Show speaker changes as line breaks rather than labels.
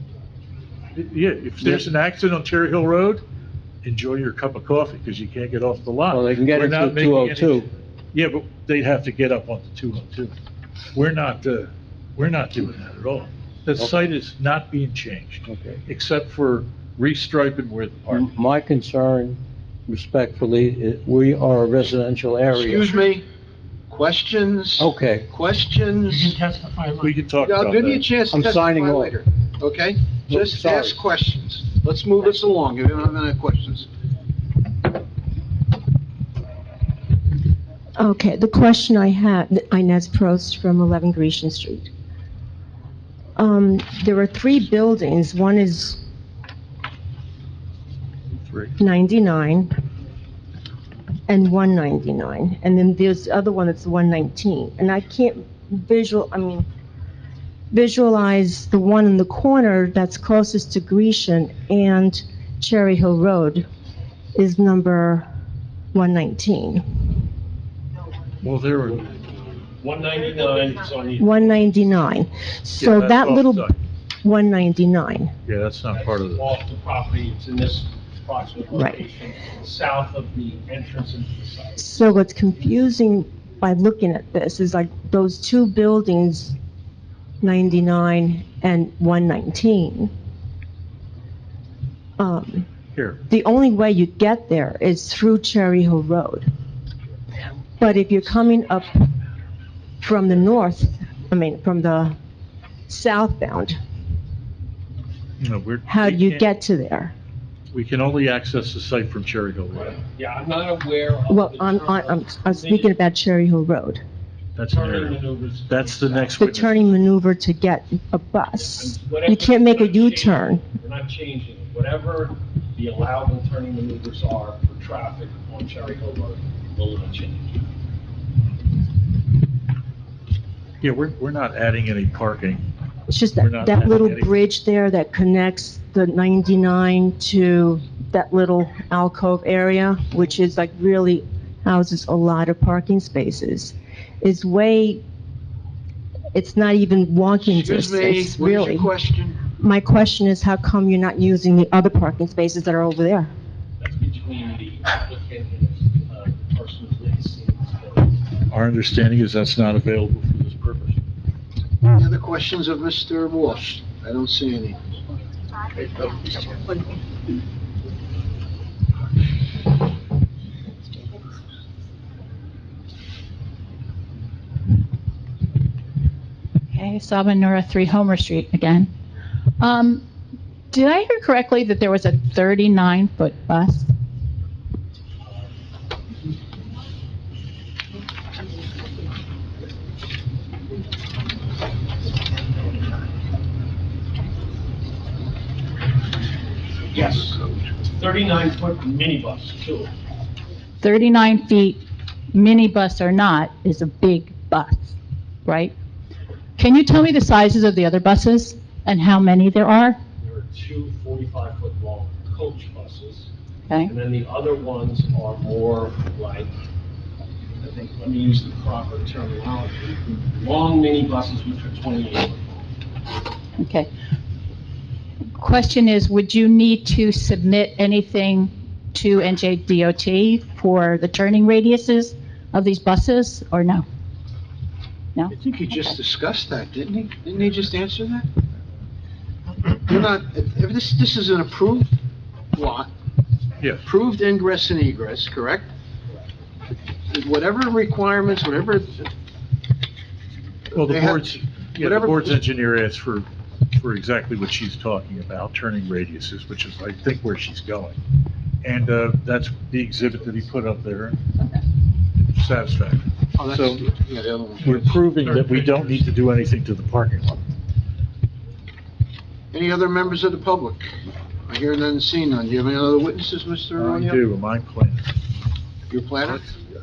Yeah, if there's an accident on Cherry Hill Road, enjoy your cup of coffee, because you can't get off the lot.
Well, they can get
We're
into
not making any-
202.
Yeah, but they'd have to get up onto 202. We're not, uh, we're not doing that at all. The
Okay.
site is not being changed,
Okay.
except for restriping where the park.
My concern, respectfully, i- we are a residential area.
Excuse me? Questions?
Okay,
Questions?
We can talk
I'll
about
give you a
that.
chance to
I'm
testify
signing off.
later, okay?
No,
Just
sorry.
ask questions. Let's move this along, if you don't have any questions.
Okay, the question I had, Inez Prost from 11 Grecian Street. Um, There are three buildings. One is
Three.
99 and 199, and then there's the other one that's 119. And I can't visual, I mean, visualize the one in the corner that's closest to Grecian and Cherry Hill Road is number 119.
Well, there were.
199 is on the,
199. So
yeah,
that
that's
little
offside.
199,
Yeah, that's not part of the.
off the property, it's in this approximate
Right.
location, south of the entrance into the site.
so what's confusing by looking at this is like those two buildings, 99 and 119. Um,
Here.
The only way you get there is through Cherry Hill Road. But if you're coming up from the north, I mean, from the southbound,
No, we're.
how do
we
you
can't-
get to there?
We can only access the site from Cherry Hill Road.
Yeah, I'm not aware of.
Well,
the
I'm,
turn-
I'm, I'm speaking about Cherry Hill Road,
That's an
Turning
area.
maneuvers.
That's the next
the
witness.
turning maneuver to get a bus. You can't make a U-turn.
We're not changing, it. whatever the allowable turning maneuvers are for traffic on Cherry Hill Road, will not change.
Yeah, we're, we're not adding any parking.
It's just
We're
that,
not
that little
adding any-
bridge there that connects the 99 to that little alcove area, which is like really houses a lot of parking spaces, is way, it's not even walking
Excuse me,
distance,
what is your
really.
question?
My question is, how come you're not using the other parking spaces that are over there?
That's between the applicant and uh, the person who's leasing this building.
Our understanding is that's not available for this purpose.
Any other questions of Mr. Walsh? I don't see any. Okay, so-
Okay, Saba Nura, 3 Homer Street again. Um, Did I hear correctly that there was a 39-foot bus?
Yes, 39-foot minibus, too.
39 feet, minibus or not, is a big bus, right? Can you tell me the sizes of the other buses and how many there are?
There are two 45-foot long coach buses,
Okay,
and then the other ones are more like, I think, let me use the proper terminology, long minibuses, which are 28 foot long.
okay. Question is, would you need to submit anything to NJDOT for the turning radiuses of these buses, or no?
I think he just discussed that, didn't he? Didn't he just answer that? You're not, if if this, this is an approved lot.
Yeah.
Approved ingress and egress, correct? Whatever requirements, whatever,
Well, the
They have-
board's, yeah, the
whatever-
board's engineer asked for, for exactly what she's talking about, turning radiuses, which is, I think, where she's going. And uh, that's the exhibit that he put up there. Satisfactory.
oh, that's,
So-
yeah, the other one.
We're proving that we don't need to do anything to the parking lot.
Any other members of the public? I hear none, see none. Do you have any other witnesses, Mr.
I
O'Neill?
do, am I planning?
Your planner?